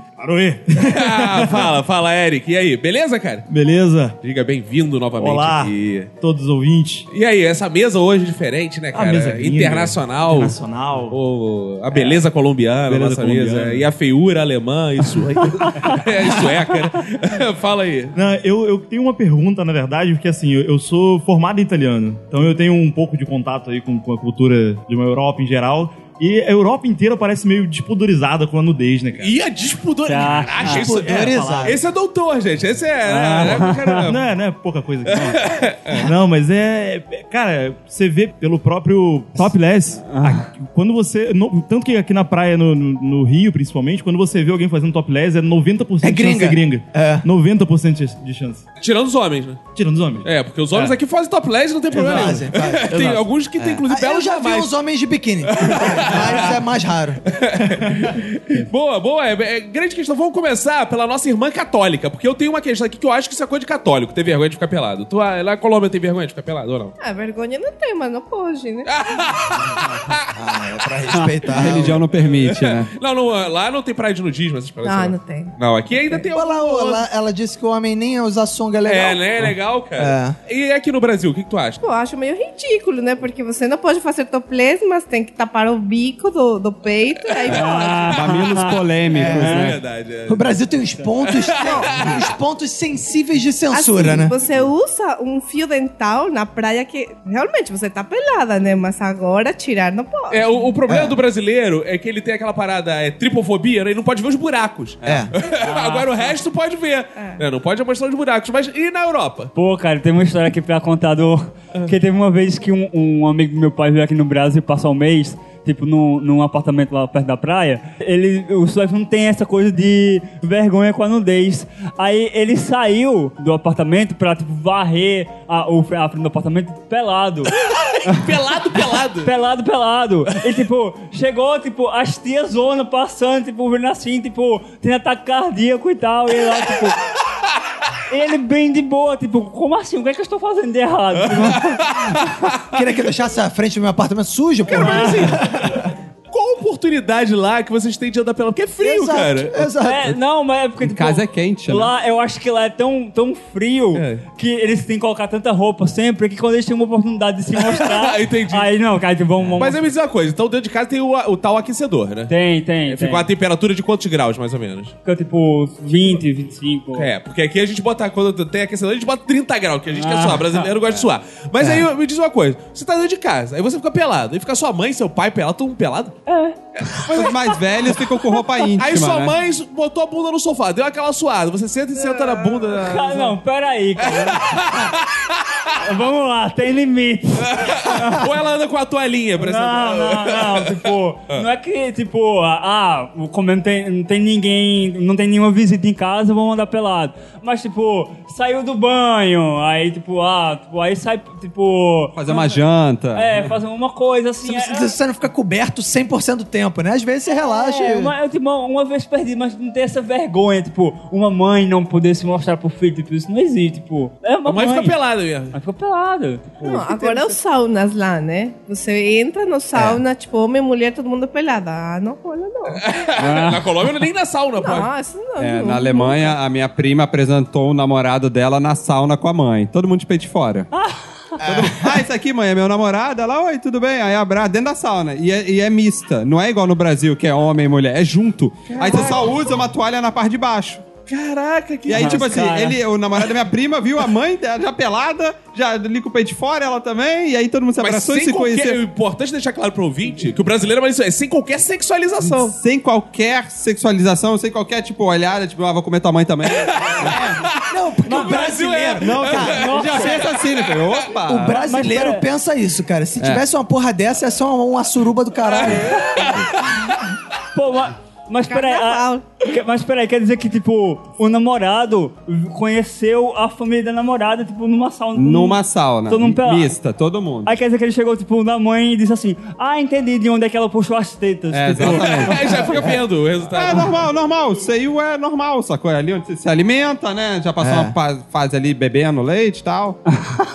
Aroê, Ah, fala, fala, Eric. E aí, beleza, cara? beleza? Diga bem-vindo novamente Olá, aqui. todos os ouvintes. E aí, essa mesa hoje é diferente, né, cara? a mesa é linda, internacional. Ah, Internacional. É. O- a beleza colombiana, Beleza nossa colombiana. mesa. E a feiura alemã, isso aí. é, sueca, né? Fala aí. Não, eu, eu tenho uma pergunta, na verdade, porque assim, eu, eu sou formado em italiano, então eu tenho um pouco de contato aí com, com a cultura de uma Europa em geral. E a Europa inteira parece meio despodorizada com a nudez, né, cara? E a dispudor... Tá. Caraca, isso Despodorizado. é... Esse é doutor, gente. Esse é... Ah. é- é- cara- Não é, não é pouca coisa. aqui, Não. não, mas é. é- Cara, você vê pelo próprio topless. aqui- quando você. no- tanto que aqui na praia, no, no- no Rio, principalmente, quando você vê alguém fazendo topless, é 90% É de chance de gringa. ser gringa. É. 90% de- de chance. Tirando os homens, né? Tirando os homens. É, porque os homens aqui fazem topless, não tem problema nenhum. É Fazem, fazem. Tem alguns que tem, inclusive, Ah, eu belos já vi jamais. uns homens de biquíni. Mas é mais raro. Boa, boa. É, é grande questão. Vamos começar pela nossa irmã católica, porque eu tenho uma questão aqui que eu acho que isso é coisa de católico, ter vergonha de ficar pelado. Tu, ah, lá na Colômbia tem vergonha de ficar pelado ou não? Ah, vergonha não tem, mas não pode, né? Ah, é pra respeitar. A religião não permite, né? Não, não, ah, lá não tem praia de nudismo, essas paradas. Ah, não. não tem. não, aqui ainda tem... um- Olha lá, olha lá, ela disse que o homem nem ia usar sunga legal. É, né? É legal, cara. É. E aqui no Brasil, o que, que tu acha? Eu acho meio ridículo, né? Porque você não pode fazer topless, mas tem que tapar o bico do, do peito, aí pode. Ah, Mamilos polêmicos, né? verdade, é. O Brasil tem uns pontos, não, uns pontos sensíveis de censura, Assim, né? Você usa um fio dental na praia que realmente você tá pelada, né? Mas agora tirar não pode. É, o, o problema do brasileiro é que ele tem aquela parada, é tripofobia, né? ele não pode ver os buracos. É. Agora o resto pode ver. É, não pode mostrar os buracos. Mas e na Europa? Pô, cara, tem uma história aqui pra contar do. Porque teve uma vez que um, um amigo do meu pai veio aqui no Brasil passar um mês, tipo, num, num apartamento lá perto da praia. Ele, o suéco não tem essa coisa de vergonha com a nudez. Aí ele saiu do apartamento pra, tipo, varrer a, o, a frente do apartamento pelado. Pelado, pelado. Pelado, pelado. E tipo, chegou, tipo, as tias zona passando, tipo, vindo assim, tipo, tem ataque cardíaco e tal. E lá, tipo. Ele bem de boa, tipo, como assim? O que é que eu estou fazendo de errado? Queria que eu deixasse a frente do meu apartamento sujo, pô. Qual oportunidade lá que vocês têm de andar pelado? Porque é frio, Exato, cara. Exato. É, não, mas é porque. Tipo, casa é quente, né? Lá, eu acho que lá é tão, tão frio É. que eles têm que colocar tanta roupa sempre que quando eles têm uma oportunidade de se mostrar. Entendi. Aí não, cara, tipo, vamos. vamos- Mas eu me diz uma coisa, então dentro de casa tem o, o tal aquecedor, né? Tem, tem. tem. Ficou a temperatura de quantos graus, mais ou menos? Fica tipo 20, 25. É, porque aqui a gente bota, quando tem aquecedor, a gente bota 30 graus, que a gente quer suar. Brasileiro gosta de suar. Mas aí me diz uma coisa: você tá dentro de casa, aí você fica pelado. Aí fica sua mãe, seu pai pelado, todo mundo pelado. Os mais velhos ficam com roupa íntima, Aí sua né? mãe botou a bunda no sofá, deu aquela suada. Você senta e senta na bunda. Cara, não, peraí, cara. Vamos lá, tem limite. Ou ela anda com a toalhinha, por exemplo. Não, não, não, tipo, não é que, tipo, ah, ah, como não tem, não tem ninguém, não tem nenhuma visita em casa, vou mandar pelado. Mas, tipo, saiu do banho, aí, tipo, ah, tipo, aí sai, tipo... Fazer uma janta. É, fazer uma coisa assim. Você, é- precisa- você não fica coberto 100% do tempo, né? Às vezes você relaxa. e- É, uma, eu, tipo, uma vez perdi, mas não tem essa vergonha, tipo, uma mãe não poder se mostrar pro filho, tipo, isso não existe, tipo. É uma A mãe fica pelada mesmo. Mas ficou pelado. Tipo, Não, agora é os saunas lá, né? Você entra no sauna, tipo, homem, mulher, todo mundo pelado. Ah, não rola, não. Na Colômbia, é nem na sauna, pô. Não, isso não. É, não. na Alemanha, a minha prima apresentou o namorado dela na sauna com a mãe. Todo mundo de peito de fora. Ah, ah isso aqui, mãe, é meu namorado. Ela, oi, tudo bem? Aí abraça dentro da sauna. E é, e é mista. Não é igual no Brasil, que é homem e mulher. É junto. Aí você só usa uma toalha na parte de baixo. Caraca, que. E aí, tipo assim, cara. ele, o namorado da minha prima viu a mãe dela já pelada, já ali com o peito de fora, ela também. E aí todo mundo se Mas abraçou e sem se qualquer. O conheceu. importante é deixar claro pro ouvinte que o brasileiro é mais isso, é sem qualquer sexualização. Sem qualquer sexualização, sem qualquer, tipo, olhada, tipo, ah, vou comer tua mãe também. Não, porque o brasileiro. brasileiro. Não, cara. já pensa assim, né? filho? Opa! O brasileiro Mas, é. pensa isso, cara. Se tivesse uma porra dessa, é só uma, uma suruba do caralho. Pô, mas, mas peraí. Carnaval. a- que- mas peraí, quer dizer que, tipo, o namorado conheceu a família da namorada, tipo, numa sala. Numa sauna. Todo mundo pelado. Mista, todo mundo. Aí quer dizer que ele chegou, tipo, na mãe e disse assim: Ah, entendi de onde é que ela puxou as tetas. É, tipo, exatamente. Aí já fica vendo o É resultado. normal, normal. Seio é normal, sacou? É ali onde você se alimenta, né? Já passou uma fa- fase ali bebendo leite e tal.